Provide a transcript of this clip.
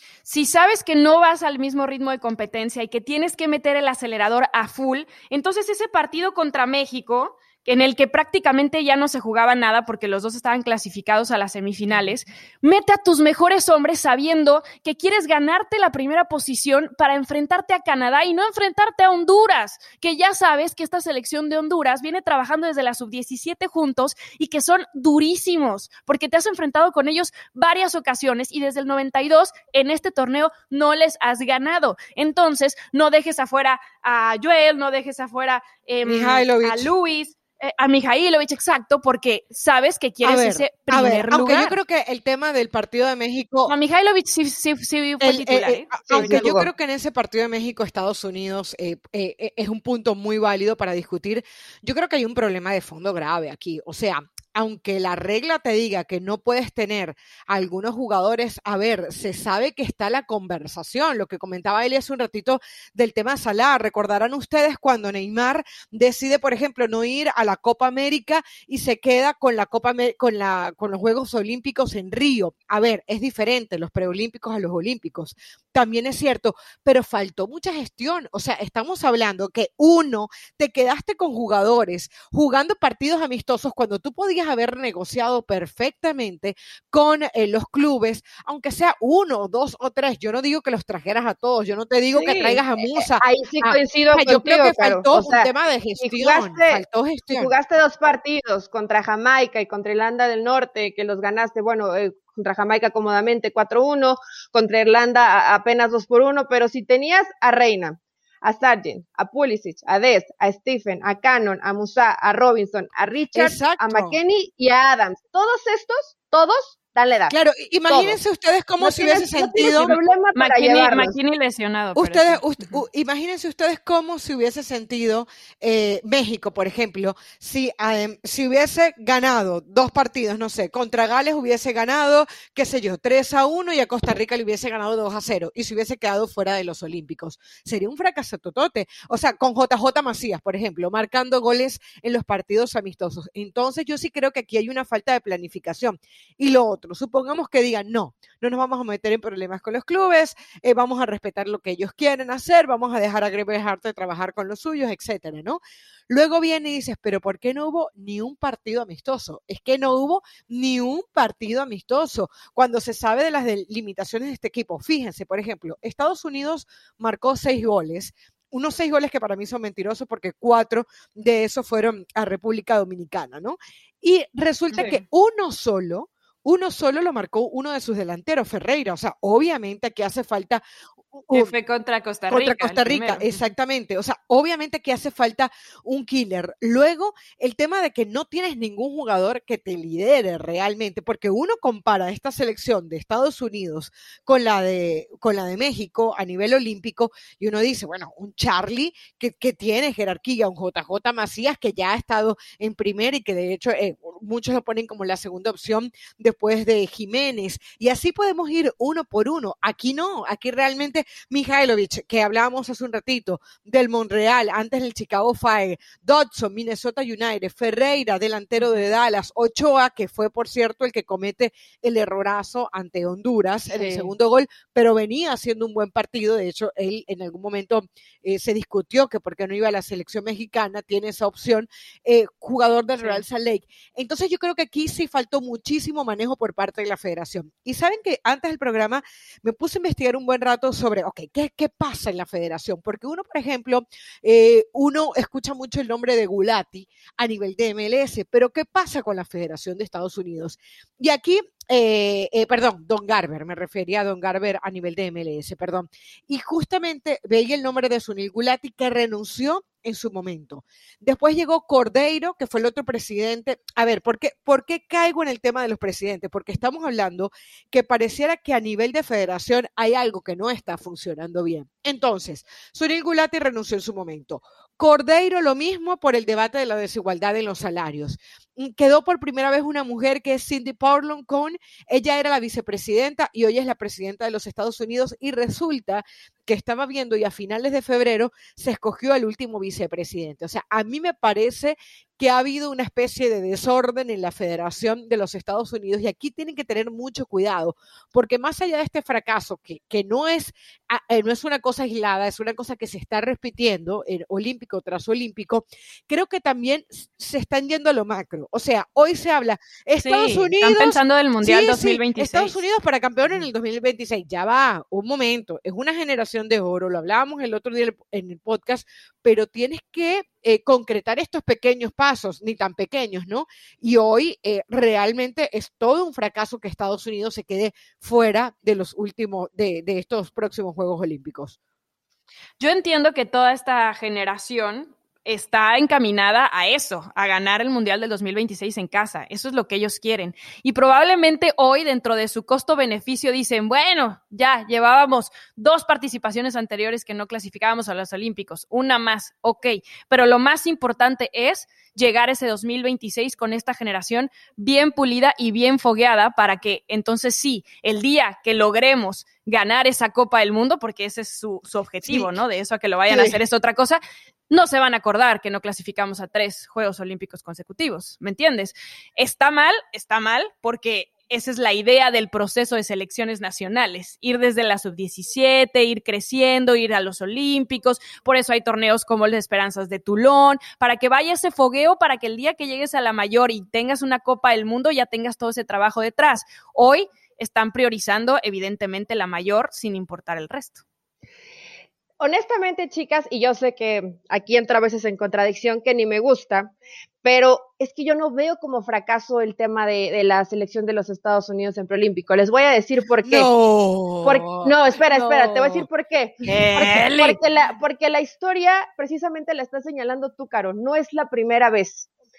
Si sabes que no vas al mismo ritmo de competencia y que tienes que meter el acelerador a full, entonces ese partido contra México en el que prácticamente ya no se jugaba nada porque los dos estaban clasificados a las semifinales, mete a tus mejores hombres sabiendo que quieres ganarte la primera posición para enfrentarte a Canadá y no enfrentarte a Honduras, que ya sabes que esta selección de Honduras viene trabajando desde la sub-17 juntos y que son durísimos, porque te has enfrentado con ellos varias ocasiones y desde el 92 en este torneo no les has ganado. Entonces, no dejes afuera a Joel, no dejes afuera eh, a Luis, eh, a Mijailovic, exacto, porque sabes que quieres ver, ese primer ver, lugar. Aunque yo creo que el tema del partido de México. A Mijailovic sí, sí, sí fue el, titular. Eh, eh, aunque yo creo que en ese partido de México-Estados Unidos eh, es un punto muy válido para discutir. Yo creo que hay un problema de fondo grave aquí. O sea, aunque la regla te diga que no puedes tener algunos jugadores, a ver, se sabe que está la conversación, lo que comentaba Eli hace un ratito del tema Salah. Recordarán ustedes cuando Neymar decide, por ejemplo, no ir a la Copa América y se queda con la Copa con la con los Juegos Olímpicos en Río. A ver, es diferente los preolímpicos a los olímpicos. También es cierto, pero faltó mucha gestión. O sea, estamos hablando que uno, te quedaste con jugadores jugando partidos amistosos cuando tú podías podrías haber negociado perfectamente con eh, los clubes, aunque sea uno, dos o tres. Yo no digo que los trajeras a todos, yo no te digo que traigas a Musa. ahí sí coincido contigo, Yo creo que faltó un tema de gestión. faltó gestión. Si jugaste dos partidos contra Jamaica y contra Irlanda del Norte, que los ganaste, bueno, eh, contra Jamaica cómodamente 4-1, contra Irlanda apenas 2 por 1, pero si tenías a Reina, a Sargent, a Pulisic, a Des, a Stephen, a Cannon, a Musa, a Robinson, a Richard, a McKenny y a Adams, todos estos, todos dale da. Claro, imagínense ustedes cómo se hubiese sentido. No lesionado. Ustedes, imagínense ustedes cómo se hubiese sentido eh, México, por ejemplo, si, si hubiese ganado dos partidos, no sé, contra Gales hubiese ganado, qué sé yo, 3 a 1 y a Costa Rica le hubiese ganado 2 a 0 y se hubiese quedado fuera de los Olímpicos. Sería un fracaso totote. O sea, con JJ Macías, por ejemplo, marcando goles en los partidos amistosos. Entonces, yo sí creo que aquí hay una falta de planificación. Y lo Supongamos que digan, no, no nos vamos a meter en problemas con los clubes, eh, vamos a respetar lo que ellos quieren hacer, vamos a dejar a Greve de trabajar con los suyos, etcétera, ¿no? Luego viene y dices, pero ¿por qué no hubo ni un partido amistoso? Es que no hubo ni un partido amistoso cuando se sabe de las limitaciones de este equipo. Fíjense, por ejemplo, Estados Unidos marcó seis goles unos seis goles que para mí son mentirosos porque cuatro de esos fueron a República Dominicana, ¿no? Y resulta que uno solo uno solo lo marcó uno de sus delanteros, Ferreira. O sea, obviamente aquí hace falta que fue contra Costa Rica. Contra Costa Rica, exactamente. O sea, obviamente que hace falta un killer. Luego, el tema de que no tienes ningún jugador que te lidere realmente, porque uno compara esta selección de Estados Unidos con la de, con la de México a nivel olímpico y uno dice, bueno, un Charlie que, que tiene jerarquía, un JJ Macías que ya ha estado en primer y que de hecho eh, muchos lo ponen como la segunda opción después de Jiménez. Y así podemos ir uno por uno. Aquí no, aquí realmente Mihailovic, que hablábamos hace un ratito, del Montreal, antes del Chicago Fire, Dodson, Minnesota United, Ferreira, delantero de Dallas, Ochoa, que fue, por cierto, el que comete el errorazo ante Honduras en el segundo gol, pero venía haciendo un buen partido. De hecho, él en algún momento eh, se discutió que porque no iba a la selección mexicana, tiene esa opción, eh, jugador del Real Salt Lake. Entonces, yo creo que aquí sí faltó muchísimo manejo por parte de la federación. Y saben que antes del programa me puse a investigar un buen rato sobre ok, ¿qué, pasa en la federación? Porque uno, por ejemplo, eh, uno escucha mucho el nombre de Gulati a nivel de MLS, pero ¿qué pasa con la Federación de Estados Unidos? Y aquí eh, eh, perdón, Don Garber, me refería a Don Garber a nivel de MLS, perdón. Y justamente veía el nombre de Sunil Gulati que renunció en su momento. Después llegó Cordeiro, que fue el otro presidente. A ver, ¿por qué, ¿por qué caigo en el tema de los presidentes? Porque estamos hablando que pareciera que a nivel de federación hay algo que no está funcionando bien. Entonces, Sunil Gulati renunció en su momento. Cordeiro lo mismo por el debate de la desigualdad en los salarios. Mm, quedó por primera vez una mujer que es Cindy Portland Cohn. Ella era la vicepresidenta y hoy es la presidenta de los Estados Unidos y resulta que estaba viendo y a finales de febrero se escogió el último vicepresidente. O sea, a mí me parece que ha habido una especie de desorden en la Federación de los Estados Unidos y aquí tienen que tener mucho cuidado, porque más allá de este fracaso, que, que no, es, ah, eh, no es una cosa aislada, es una cosa que se está repitiendo en olímpico tras olímpico, creo que también se están yendo a lo macro. O sea, hoy se habla Estados Unidos... Están pensando del Mundial 2026. Estados Unidos para campeón en el 2026. Ya va, un momento, es una generación de oro, lo hablábamos el otro día en el podcast, pero tienes que eh, concretar estos pequeños pasos, ni tan pequeños, ¿no? Y hoy eh, realmente es todo un fracaso que Estados Unidos se quede fuera de los últimos, de, de estos próximos Juegos Olímpicos. Yo entiendo que toda esta generación está encaminada a eso, a ganar el Mundial del 2026 en casa. Eso es lo que ellos quieren. Y probablemente hoy, dentro de su costo-beneficio, dicen, bueno, ya llevábamos dos participaciones anteriores que no clasificábamos a los Olímpicos, una más, ok. Pero lo más importante es llegar ese 2026 con esta generación bien pulida y bien fogueada para que entonces sí, el día que logremos ganar esa Copa del Mundo, porque ese es su, objetivo, ¿no? De eso a que lo vayan a hacer es otra cosa, no se van a acordar que no clasificamos a tres Juegos Olímpicos consecutivos, ¿me entiendes? Está mal, está mal, porque esa es la idea del proceso de selecciones nacionales, ir desde la sub-17, ir creciendo, ir a los Olímpicos, por eso hay torneos como el de Esperanzas de Tulón, para que vaya ese fogueo, para que el día que llegues a la mayor y tengas una Copa del Mundo ya tengas todo ese trabajo detrás. Hoy están priorizando evidentemente la mayor sin importar el resto. Honestamente, chicas, y yo sé que aquí entra a veces en contradicción que ni me gusta, pero es que yo no veo como fracaso el tema de, la selección de los Estados Unidos en preolímpico. Les voy a decir por qué. No, no espera, espera, te voy a decir por qué. Porque, la, porque la historia precisamente la está señalando tú, Caro. No es la primera vez.